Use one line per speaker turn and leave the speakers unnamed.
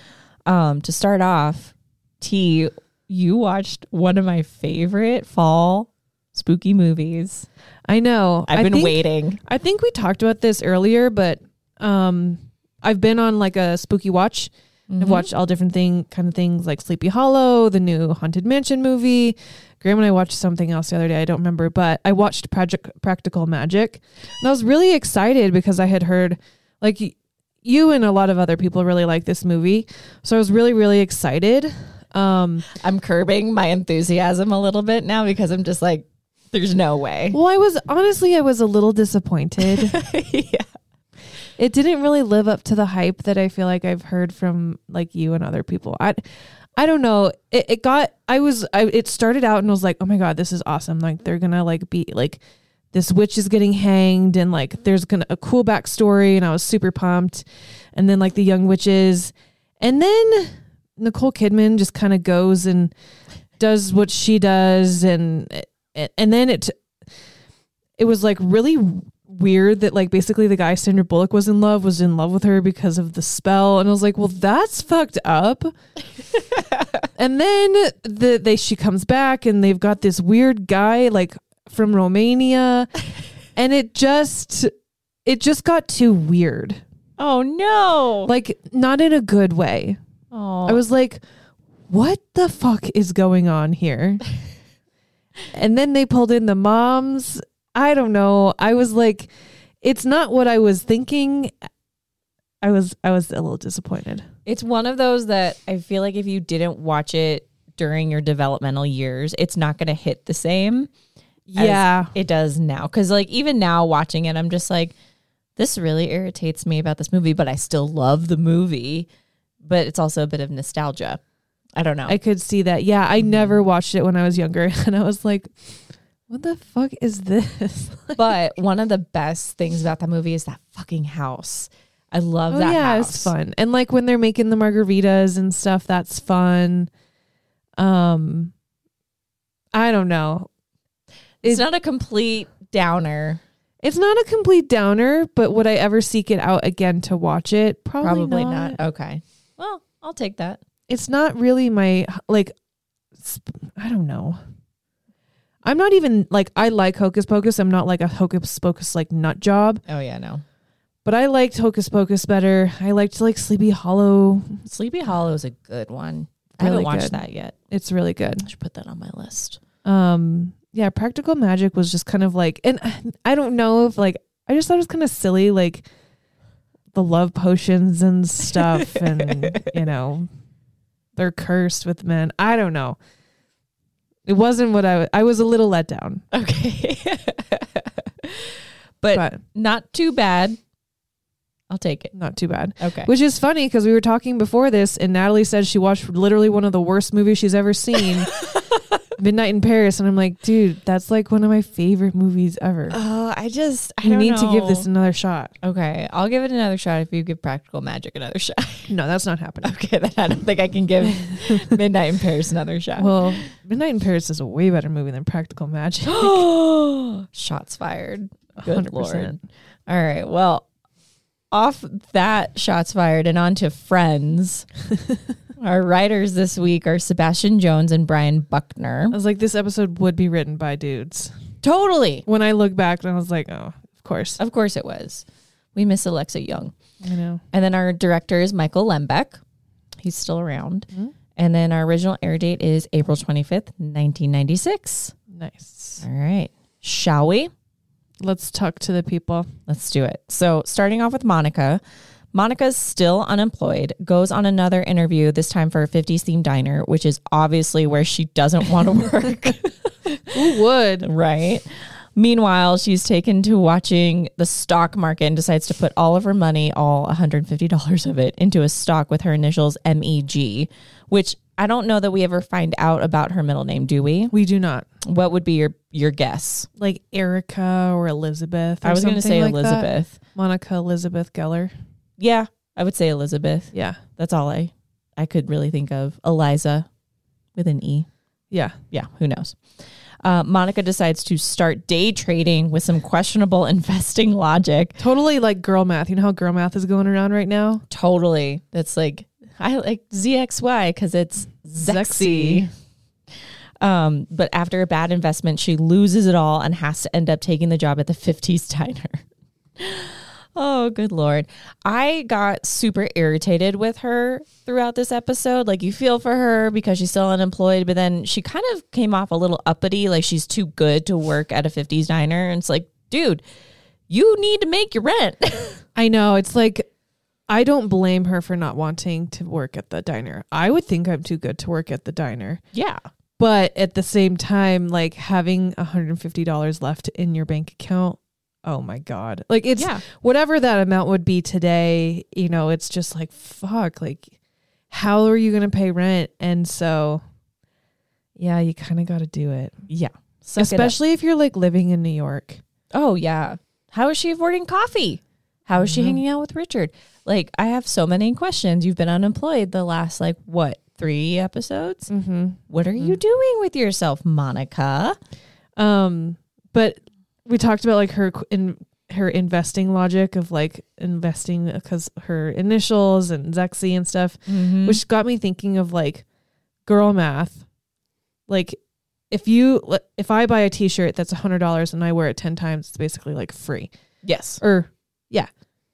um, to start off, T, you watched one of my favorite fall spooky movies.
I know.
I've
I
been
think-
waiting.
I think we talked about this earlier, but um, I've been on like a spooky watch.
Mm-hmm.
I've watched all different thing kind of things like Sleepy Hollow, the new Haunted Mansion movie. Graham and I watched something else the other day. I don't remember, but I watched Project Practical Magic, and I was really excited because I had heard like y- you and a lot of other people really like this movie, so I was really really excited. Um,
I'm curbing my enthusiasm a little bit now because I'm just like, there's no way.
well, I was honestly I was a little disappointed.
yeah.
it didn't really live up to the hype that I feel like I've heard from like you and other people. I I don't know. It, it got I was I it started out and was like, "Oh my god, this is awesome. Like they're going to like be like this witch is getting hanged and like there's going to a cool backstory and I was super pumped. And then like the young witches and then Nicole Kidman just kind of goes and does what she does and and then it it was like really weird that like basically the guy Sandra Bullock was in love was in love with her because of the spell and I was like well that's fucked up and then the they she comes back and they've got this weird guy like from Romania and it just it just got too weird
Oh, no.
like not in a good way
oh.
I was like, what the fuck is going on here? and then they pulled in the moms. I don't know. I was like, it's not what I was thinking. I was I was a little disappointed.
It's one of those that I feel like if you didn't watch it during your developmental years, it's not going to hit the same as it does now. Because, like, even now watching it, I'm just like, this really irritates me about this movie, but I still love the movie. But it's also a bit of nostalgia. I don't know.
I could see that. Yeah, I
Mm-hmm.
never watched it when I was younger and I was like, what the fuck is this?
but one of the best things about that movie is that fucking house. I love
Oh
that
yeah,
house.
it's fun. And like when they're making the margaritas and stuff, that's fun. Um I don't know.
It's not a complete downer.
It's not a complete downer, but would I ever seek it out again to watch it? Probably,
Probably,
not.
not. Okay. Well, I'll take that.
It's not really my like. sp- I don't know. I'm not even like I like Hocus Pocus. I'm not like a Hocus Pocus like nut job,
Oh, yeah, no.
but I liked Hocus Pocus better. I liked like Sleepy Hollow.
Sleepy Hollow is a good one. I
Really
haven't
good.
watched that yet.
It's really good.
I should put that on my list.
um yeah practical magic was just kind of like and i don't know if like i just thought it was kind of silly like the love potions and stuff and you know they're cursed with men i don't know it wasn't what I wa- I was a little let down
Okay.
but,
but, not too bad. I'll take it.
not too bad
Okay.
which is funny because we were talking before this and natalie said she watched literally one of the worst movies she's ever seen midnight in paris and i'm like dude that's like one of my favorite movies ever
Oh, I just I
you
don't
need to give
know.
this another shot
Okay, I'll give it another shot if you give Practical Magic another shot.
No, that's not happening.
okay, then I don't think I can give Midnight in Paris another shot.
Well, Midnight in Paris is a way better movie than Practical Magic.
Shots fired. Good
100%.
lord. All right. Well, off that shots fired and on to friends. Our writers this week are Sebastian Jones and Brian Buckner.
I was like, this episode would be written by dudes.
Totally.
When I look back, I was like, oh, of course.
Of course it was. We miss Alexa Young.
I know.
And then our director is Michael Lembeck. He's still around. And then our original air date is April 25th, 1996.
Nice.
All right. Shall we?
Let's talk to the people.
Let's do it. So, starting off with Monica. Monica's still unemployed, goes on another interview, this time for a 50s themed diner, which is obviously where she doesn't want to work,
Who would?
right? Meanwhile, she's taken to watching the stock market and decides to put all of her money, all $150 of it, into a stock with her initials MEG, which I don't know that we ever find out about her middle name, do we?
We do not
What would be your your guess?
like Erica or Elizabeth. Or
I was going to
something
say
like that.
Elizabeth.
Monica Elizabeth Geller.
Yeah, I would say Elizabeth.
Yeah,
That's all I I could really think of. Eliza with an E.
yeah.
yeah, who knows? Uh, Monica decides to start day trading with some questionable investing logic.
Totally like girl math. You know how girl math is going around right now.
Totally. That's like, I like ZXY because it's
Zexy.
sexy. Um, but after a bad investment, she loses it all and has to end up taking the job at the 50s diner. Oh, good Lord. I got super irritated with her throughout this episode. Like, you feel for her because she's still unemployed, but then she kind of came off a little uppity, like she's too good to work at a 50s diner. And it's like, dude, you need to make your rent.
I know. It's like I don't blame her for not wanting to work at the diner. I would think I'm too good to work at the diner.
yeah.
But at the same time, like having $150 left in your bank account, oh my God. Like it's
Yeah.
whatever that amount would be today, you know, it's just like, fuck, like how are you going to pay rent? And so, yeah, you kind of got to do it.
Yeah. Suck it up.
Especially if you're like living in New York.
Oh yeah. How is she affording coffee? How
Mm-hmm.
is she hanging out with Richard? Like I have so many questions. You've been unemployed the last like what, 3 episodes?
Mm-hmm.
What are you doing with yourself, Monica?
Um, but we talked about like her qu- in her investing logic of like investing because her initials and Zexy and stuff,
Mm-hmm.
which got me thinking of like girl math. Like if you li- if I buy a T-shirt that's a hundred dollars and I wear it ten times, it's basically like free.
yes.
Or